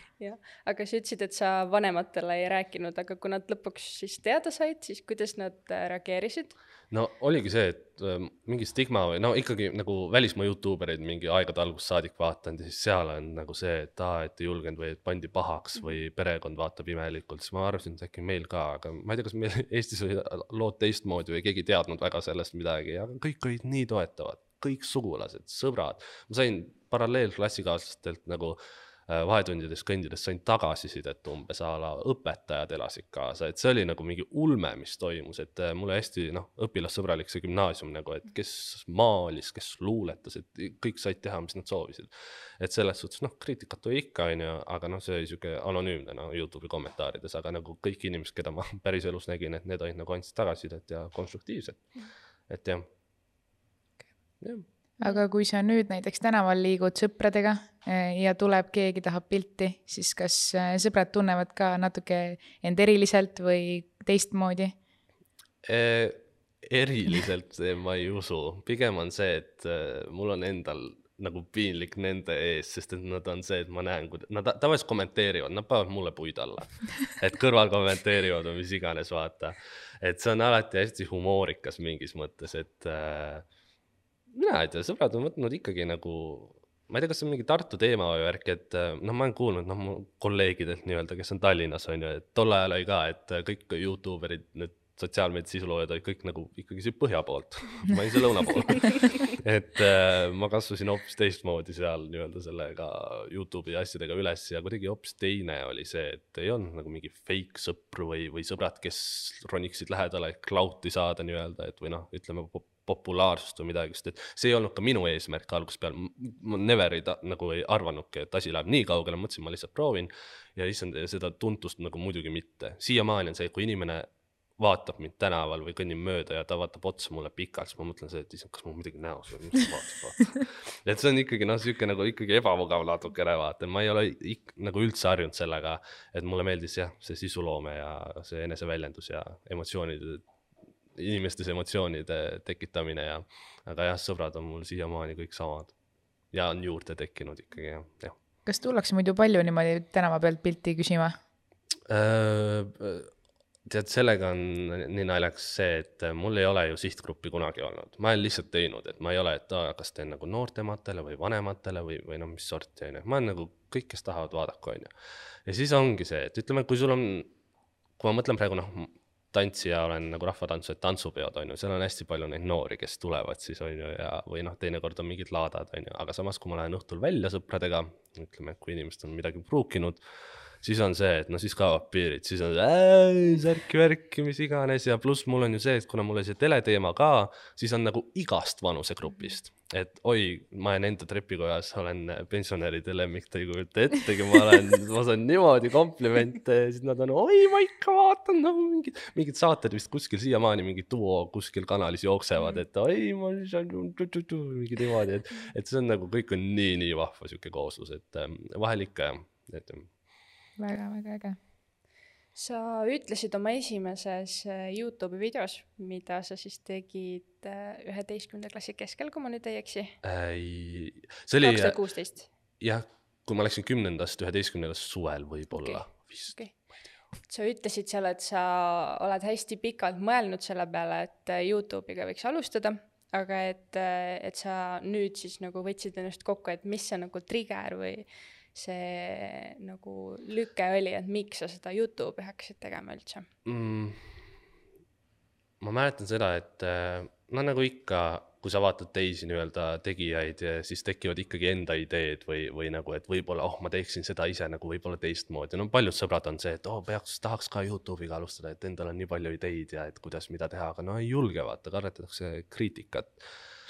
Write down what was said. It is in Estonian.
jah, aga sa ütlesid, et sa vanematele ei rääkinud, aga kui nad lõpuks siis teada said, siis kuidas nad äh, reageerisid? No oligi see, et äh, mingi stigma või no ikkagi nagu välismaa Youtube ereid mingi aegade algusest saadik vaatanud ja siis seal on nagu see, et aa, et ei julgenud või et pandi pahaks või mhm. perekond vaatab imelikult, siis ma arvasin, et äkki meil ka, aga ma ei tea, kas meil Eestis olid lood teistmoodi või keegi ei teadnud väga sellest midagi, aga kõik olid nii toetavad, kõik sugulased, sõbrad, ma sain paralleelklassikaaslastelt nagu äh, Äh, vahetundides kõndides sain tagasisidet umbes a la õpetajad elasid kaasa, et see oli nagu mingi ulme, mis toimus, et äh, mulle hästi noh, õpilassõbralik see gümnaasium nagu, et kes maalis, kes luuletas, et kõik said teha, mis nad soovisid. et selles suhtes noh, kriitikat oli ikka, on ju, aga noh, see oli sihuke anonüümne no Youtube'i kommentaarides, aga nagu kõik inimesed, keda ma päriselus nägin, et need olid nagu andsid tagasisidet ja konstruktiivset, et jah, jah aga kui sa nüüd näiteks tänaval liigud sõpradega eh, ja tuleb keegi tahab pilti, siis kas eh, sõbrad tunnevad ka natuke end eriliselt või teistmoodi? Eh, eriliselt ma ei usu, pigem on see, et mul on endal nagu piinlik nende ees, sest et nad on see, et ma näen, kuidas nad tavaliselt kommenteerivad, nad panevad mulle puid alla. et kõrval kommenteerivad või mis iganes, vaata. et see on alati hästi humoorikas mingis mõttes, et äh, mina ei tea, sõbrad on võtnud ikkagi nagu, ma ei tea, kas see on mingi Tartu teema või värk, et äh, noh, ma olen kuulnud, noh, mu kolleegidelt nii-öelda, kes on Tallinnas, on ju, et tol ajal oli ka, et kõik Youtube erid nüüd sotsiaalmeedia sisuloojad olid kõik nagu ikkagi siit põhja poolt. Ma olin see lõuna pool et äh, ma kasvasin hoopis teistmoodi seal nii-öelda sellega Youtube'i asjadega üles ja kuidagi hoopis teine oli see, et ei olnud nagu mingi fake sõpru või, või sõbrad, kes roniksid lähedale, et klauti saada nii-öelda, et või noh, ütleme populaarsust või midagi, sest et see ei olnud ka minu eesmärk algusest peale, ma never ei ta, nagu ei arvanudki, et asi läheb nii kaugele, mõtlesin, ma lihtsalt proovin ja issand, seda tuntust nagu muidugi mitte. siiamaani on see, kui inimene vaatab mind tänaval või kõnnin mööda ja ta vaatab otsa mulle pikalt, siis ma mõtlen see, et issand, kas mul midagi näos või mis ta vaatab, vaatab. et see on ikkagi noh, sihuke nagu ikkagi ebamugav natukene vaata, ma ei ole ik, nagu üldse harjunud sellega, et mulle meeldis jah, see sisuloome ja see eneseväljendus ja emotsioonide, inimestes emotsioonide tekitamine ja, aga jah, sõbrad on mul siiamaani kõik samad ja on juurde tekkinud ikkagi jah, jah. kas tullakse muidu palju niimoodi tänava pealt pilti küsima? Äh, tead, sellega on nii naljakas see, et mul ei ole ju sihtgruppi kunagi olnud, ma olen lihtsalt teinud, et ma ei ole, et aa, kas teen nagu noortematele või vanematele või, või noh, mis sorti on ju, ma olen nagu kõik, kes tahavad, vaadaku, on ju. ja siis ongi see, et ütleme, kui sul on, kui ma mõtlen praegu noh, tantsija olen nagu rahvatantsu, et tantsupeod on ju, seal on hästi palju neid noori, kes tulevad siis on ju ja, või noh, teinekord on mingid laadad on ju, aga samas, kui ma lähen õhtul välja sõpradega, ütleme, kui inimesed on midagi pruukinud siis on see, et no siis kaovad piirid, siis on särki-värki, mis iganes ja pluss mul on ju see, et kuna mul oli see teleteema ka, siis on nagu igast vanusegrupist. et oi, ma olen enda trepikojas, olen pensionäride lemmik, te ei kujuta ettegi, ma olen, ma saan niimoodi komplimente ja siis nad on, oi, ma ikka vaatan, no mingid, mingid saated vist kuskil siiamaani mingi duo kuskil kanalis jooksevad, et oi, ma saan mingi niimoodi, et, et see on nagu kõik on nii-nii vahva sihuke kooslus, et ähm, vahel ikka jah, et väga-väga äge. sa ütlesid oma esimeses äh, Youtube'i videos, mida sa siis tegid äh, üheteistkümnenda klassi keskel, kui ma nüüd ei eksi äh,. see oli. kaks tuhat kuusteist. jah, kui ma läksin kümnendast üheteistkümnendast suvel võib-olla okay. vist okay sa ütlesid seal, et sa oled hästi pikalt mõelnud selle peale, et äh, Youtube'iga võiks alustada, aga et, et sa nüüd siis nagu võtsid ennast kokku, et mis see nagu trigger või see nagu lüke oli, et miks sa seda Youtube'i hakkasid tegema üldse mm,? ma mäletan seda, et äh, no nagu ikka, kui sa vaatad teisi nii-öelda tegijaid, siis tekivad ikkagi enda ideed või, või nagu, et võib-olla, oh, ma teeksin seda ise nagu võib-olla teistmoodi. no paljud sõbrad on see, et oh, peaks, tahaks ka Youtube'iga alustada, et endal on nii palju ideid ja et kuidas, mida teha, aga no ei julge vaata, kardetakse kriitikat.